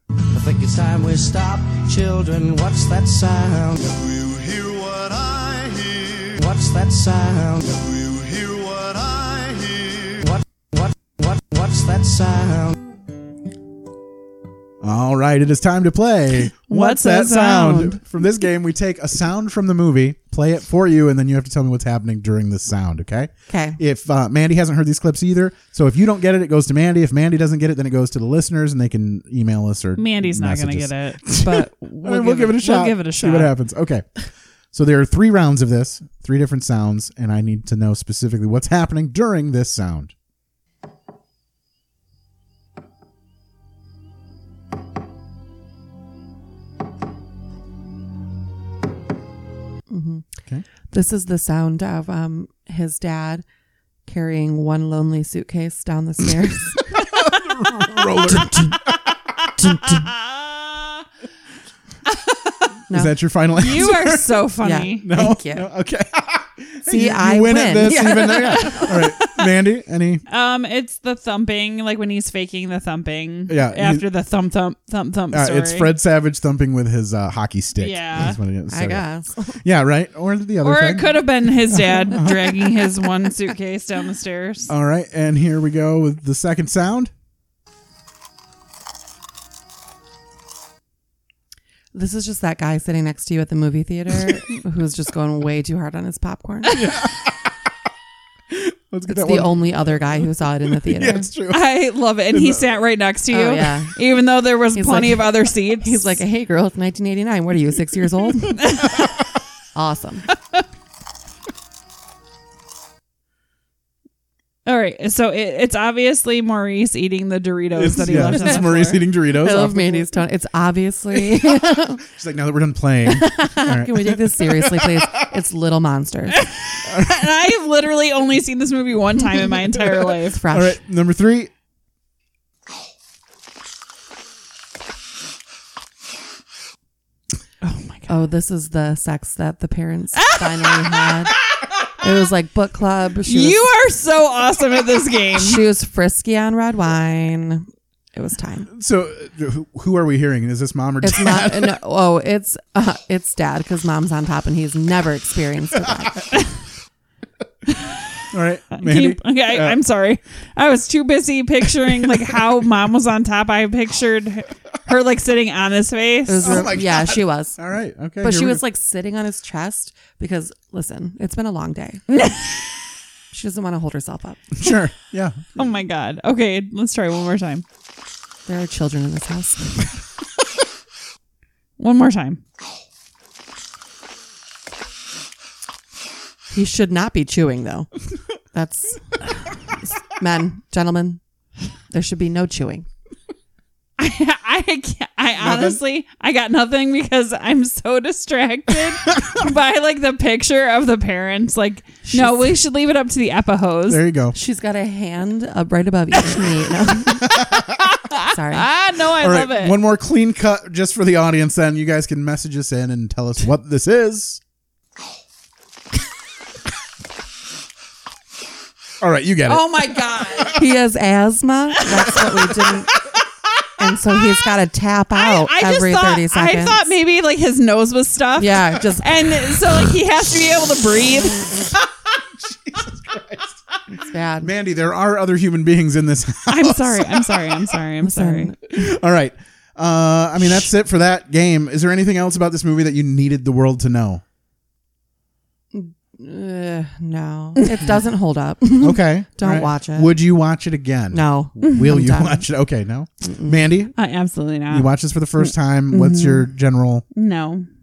I think it's time we stop, children. What's that sound? Do you hear what I hear? What's that sound? Do you hear what I hear? What, what, what, what's that sound? All right, it is time to play. What's That Sound? From this game, we take a sound from the movie, play it for you, and then you have to tell me what's happening during this sound, okay? 'Kay. If uh, Mandy hasn't heard these clips either, so if you don't get it, it goes to Mandy. If Mandy doesn't get it, then it goes to the listeners and they can email us or. Mandy's not going to get it, but We'll, we'll give, it, a shot. We'll give it a shot. See what happens. Okay. So there are three rounds of this, three different sounds, and I need to know specifically what's happening during this sound. Mhm. Okay. This is the sound of um, his dad carrying one lonely suitcase down the stairs. Roller. Is that your final answer? You are so funny. No? Thank you. No? Okay. See, you, you I win, at win. this. Yeah. Even though, yeah. All right, Mandy. Any? Um, it's the thumping, like when he's faking the thumping. Yeah, he- After the thump thump thump thump. Uh, it's story. Fred Savage thumping with his uh, hockey stick. Yeah. That's what it is. I So, guess. Yeah. Right. Or the other. Or thing. it could have been his dad dragging his one suitcase down the stairs. All right, and here we go with the second sound. This is just that guy sitting next to you at the movie theater who's just going way too hard on his popcorn. Let's it's get the that one. only other guy who saw it in the theater. Yeah, it's true. I love it. And he sat right next to you. Oh, yeah. Even though there was He's plenty like- of other seats. He's like, hey, girl, it's 1989. What are you, six years old? awesome. All right, so it, it's obviously Maurice eating the Doritos It's- that he yeah, left. on it's the Maurice floor. eating Doritos I off love the Mandy's tone. It's obviously. She's like, now that we're done playing, all right. Can we take this seriously, please? It's Little Monsters. and I've literally only seen this movie one time in my entire life. fresh. All right, number three. Oh, this is the sex that the parents finally had. It was like book club. She was- you are so awesome at this game. She was frisky on red wine. It was time. So, uh, who- who are we hearing? Is this mom or It's dad? not. No, oh, it's uh, it's dad because mom's on top and he's never experienced Oh that. All right, Can Mandy. you- okay, Uh, I, I'm sorry. I was too busy picturing like how mom was on top. I pictured her, her, like sitting on his face. It was real- yeah, she was. All right, okay. But here she we was go. like sitting on his chest because listen, it's been a long day. she doesn't want to hold herself up. sure, yeah. Oh my god. Okay, let's try one more time. There are children in this house. One more time. He should not be chewing though. That's men, gentlemen. There should be no chewing. I can't, I honestly I got nothing because I'm so distracted by like the picture of the parents. Like, no, we should leave it up to the epihose. There you go. She's got a hand up right above each knee. No. Sorry. Ah, no, I All love right, it. One more clean cut just for the audience. Then you guys can message us in and tell us what this is. All right, you get it. oh my god. He has asthma. That's what we didn't. And so he's got to tap Oh, out I just every thought 30 I seconds. thought maybe like his nose was stuffed. yeah, just And so like he has to be able to breathe. it's bad. Mandy, there are other human beings in this house. I'm sorry. I'm sorry. I'm sorry. I'm sorry. All right. Uh, I mean, that's it for that game. Is there anything else about this movie that you needed the world to know? Uh, no, it doesn't hold up. Okay. Don't All right. watch it. Would you watch it again? No. Will I'm you done. Uh, watch it? Okay, no. Mandy, I absolutely not. you watch this for the first time. mm-hmm. What's your general no.